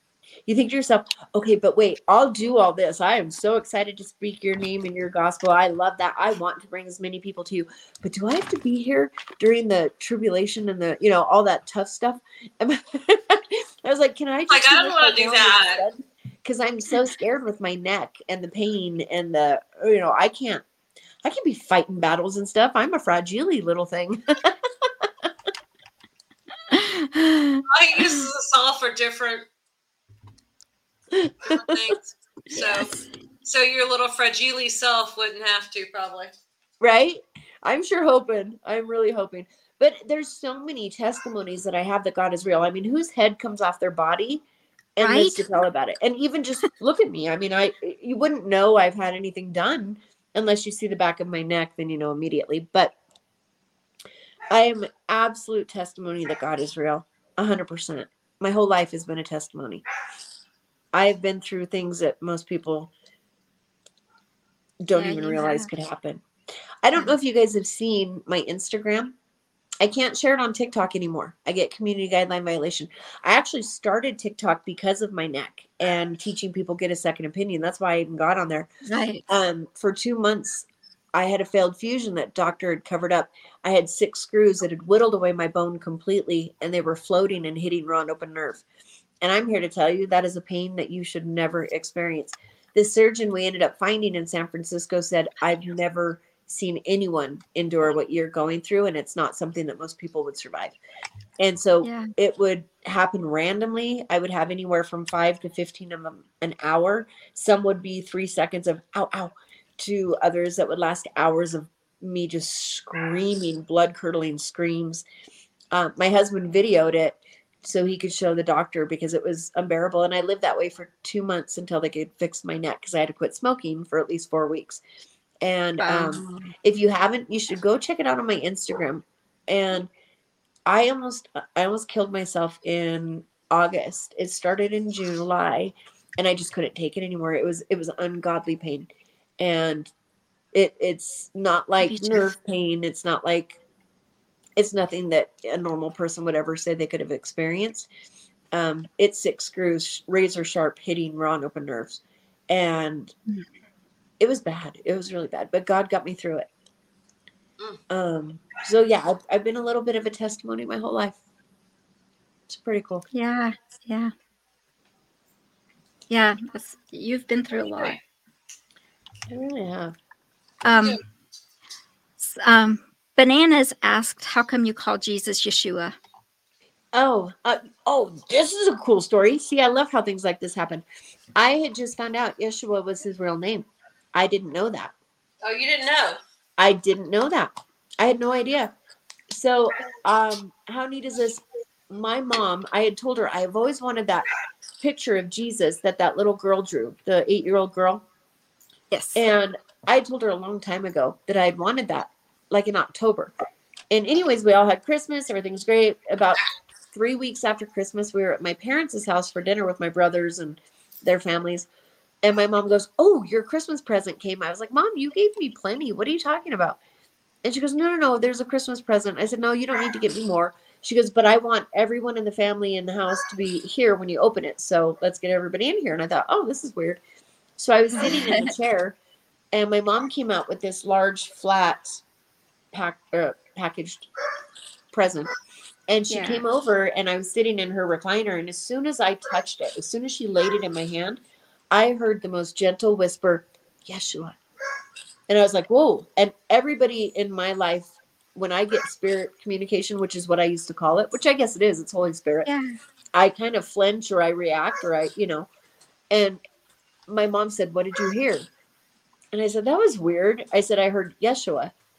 you think to yourself, okay, but wait, I'll do all this. I am so excited to speak your name and your gospel. I love that. I want to bring as many people to you. But do I have to be here during the tribulation and the, you know, all that tough stuff? I was like, can I just Like, I don't wanna do that. Because I'm so scared with my neck and the pain and the, you know, I can't, I can be fighting battles and stuff. I'm a fragile little thing. I use the saw for different, different things. So, so your little fragile self wouldn't have to probably. right? I'm sure hoping. I'm really hoping. But there's so many testimonies that I have that God is real. I mean, whose head comes off their body and lives to tell about it. And even just look at me. I mean, I you wouldn't know I've had anything done unless you see the back of my neck, then you know immediately. But I am absolute testimony that God is real. a hundred percent. My whole life has been a testimony. I've been through things that most people don't Yeah, even realize have. could happen. I don't know if you guys have seen my Instagram. I can't share it on TikTok anymore. I get community guideline violation. I actually started TikTok because of my neck and teaching people get a second opinion. That's why I even got on there. Right. Um, for two months, I had a failed fusion that doctor had covered up. I had six screws that had whittled away my bone completely, and they were floating and hitting raw and open nerve. And I'm here to tell you that is a pain that you should never experience. The surgeon we ended up finding in San Francisco said, I've never seen anyone endure what you're going through, and it's not something that most people would survive. And so Yeah. it would happen randomly. I would have anywhere from five to 15 of them an hour. Some would be three seconds of ow, ow, to others that would last hours of me just screaming, blood curdling screams. Um, my husband videoed it so he could show the doctor because it was unbearable. And I lived that way for two months until they could fix my neck because I had to quit smoking for at least four weeks. And um, if you haven't, you should go check it out on my Instagram. And I almost I almost killed myself in August. It started in July and I just couldn't take it anymore. It was it was ungodly pain. And it it's not like nerve pain. It's not like it's nothing that a normal person would ever say they could have experienced. Um, it's six screws, razor sharp, hitting raw and open nerves. and Mm. It was bad. It was really bad, but God got me through it. Mm. Um, so yeah, I've, I've been a little bit of a testimony my whole life. It's pretty cool. Yeah, yeah. Yeah, that's, you've been through a lot. I really have. Um, um, Bananas asked, How come you call Jesus Yeshua? Oh, uh, oh, this is a cool story. See, I love how things like this happen. I had just found out Yeshua was his real name. I didn't know that. Oh, you didn't know? I didn't know that. I had no idea. So, um, how neat is this? My mom, I had told her I've always wanted that picture of Jesus that that little girl drew, the eight year old girl. Yes. And I told her a long time ago that I had wanted that, like in October. And, anyways, we all had Christmas. Everything's great. About three weeks after Christmas, we were at my parents' house for dinner with my brothers and their families. And my mom goes, Oh, your Christmas present came. I was like, Mom, you gave me plenty. What are you talking about? And she goes, No, no, no, there's a Christmas present. I said, No, you don't need to get me more. She goes, But I want everyone in the family in the house to be here when you open it. So let's get everybody in here. And I thought, Oh, this is weird. So I was sitting in the chair, and my mom came out with this large, flat, pack, uh, packaged present. And she Yeah. came over, and I was sitting in her recliner. And as soon as I touched it, as soon as she laid it in my hand, I heard the most gentle whisper, Yeshua. And I was like, whoa. And everybody in my life, when I get spirit communication, which is what I used to call it, which I guess it is, it's Holy Spirit. yeah. I kind of flinch or I react or I, you know. And my mom said, What did you hear? And I said, That was weird. I said, I heard Yeshua.